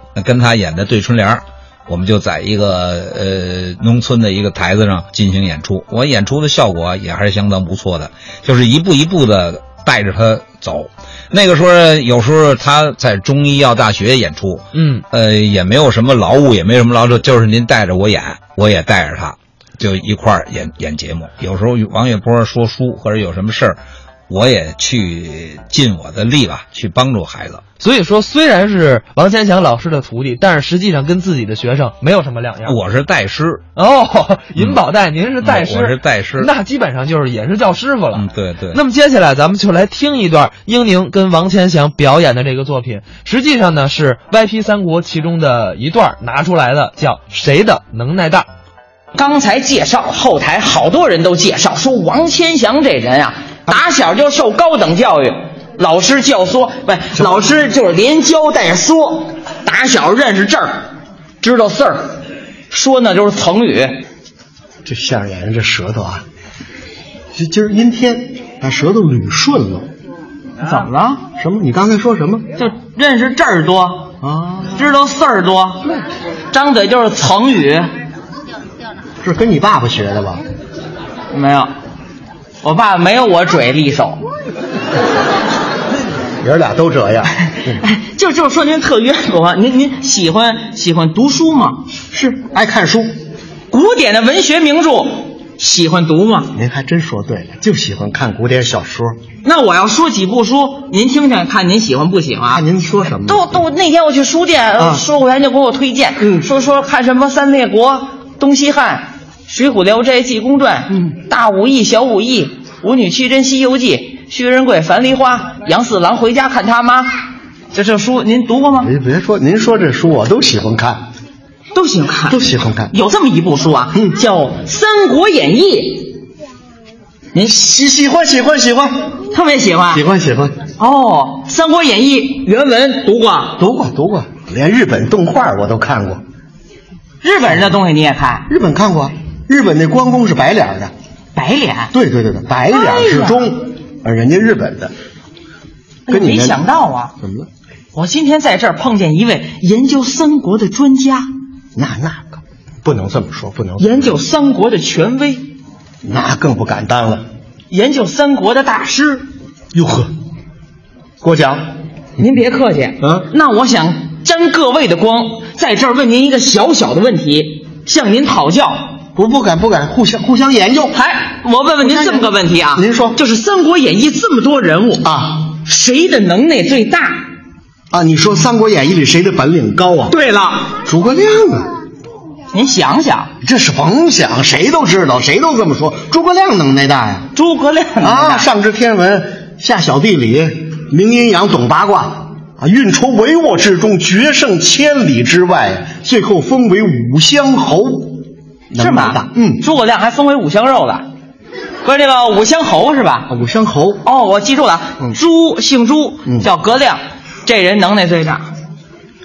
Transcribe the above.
那跟他演的对春联儿，我们就在一个呃农村的一个台子上进行演出。我演出的效果啊也还是相当不错的，就是一步一步的带着他走。那个时候有时候他在中医药大学演出，嗯，呃，也没有什么劳务，也没什么劳作，就是您带着我演，我也带着他，就一块儿演演节目。有时候王月波说书或者有什么事儿，我也去尽我的力吧，去帮助孩子。所以说虽然是王千祥老师的徒弟，但是实际上跟自己的学生没有什么两样。我是带师，哦， 银宝带，您是带师，嗯我是带师。那基本上就是也是叫师傅了。嗯，对对。那么接下来咱们就来听一段英宁跟王千祥表演的这个作品，实际上呢是 YP 三国其中的一段拿出来的，叫谁的能耐大？刚才介绍后台好多人都介绍说王千祥这人啊，打小就受高等教育，老师教唆，不，老师就是连教带说，打小认识字儿，知道字儿，说呢就是成语。这相声演员这舌头啊，今今儿阴天，把舌头捋顺了。怎么了？什么？你刚才说什么就认识字儿多，啊？知道字儿多，张嘴就是成语。这是跟你爸爸学的吧？没有，我爸没有我嘴利手。爷儿俩都这样。哎，就就说您特冤枉啊，您您喜欢喜欢读书吗？是爱看书，古典的文学名著喜欢读吗？您还真说对了，就喜欢看古典小说。那我要说几部书，您听听看，您喜欢不喜欢啊，啊？您说什么？都都，那天我去书店，啊售货员就给我推荐，嗯说说看什么三列国、东西汉、水浒聊斋、济公传，嗯，大武艺、小武艺、舞女七珍、西游记、薛仁贵、樊梨花、杨四郎回家看他妈，就这书您读过吗？您别说，您说这书我都喜欢看，都喜欢看都，喜欢看。有这么一部书啊，嗯叫《三国演义》，您喜喜欢喜欢喜欢特别喜欢喜。欢喜欢，哦，《三国演义》原文读过，读过读过，连日本动画我都看过，日本人的东西你也看，日本看过，日本那关公是白脸儿的。白脸，对对对对，白脸是哎中，呃，人家日本的，跟你没们想到啊！怎么了？我今天在这儿碰见一位研究三国的专家，那那个不能这么说，不能这么说研究三国的权威，那更不敢当了。研究三国的大师。哟呵，郭讲，您别客气，嗯那我想沾各位的光，在这儿问您一个小小的问题，向您讨教。不不敢不敢，互相互相研究哎，我问问您这么个问题啊，您说就是《三国演义》这么多人物，啊谁的能耐最大？啊！你说《三国演义》里谁的本领高啊？，对了，诸葛亮啊，您想想，这是甭想，谁都知道，谁都这么说，诸葛亮能耐大呀！诸葛亮啊，啊，上知天文，下晓地理，明阴阳，懂八卦，啊，运筹帷幄之中，决胜千里之外，最后封为五香侯，是能吗大？嗯，诸葛亮还封为五香肉了，不是这个五香侯是吧啊？五香侯，哦，我记住了，嗯朱姓朱，嗯叫葛亮，这人能耐最大。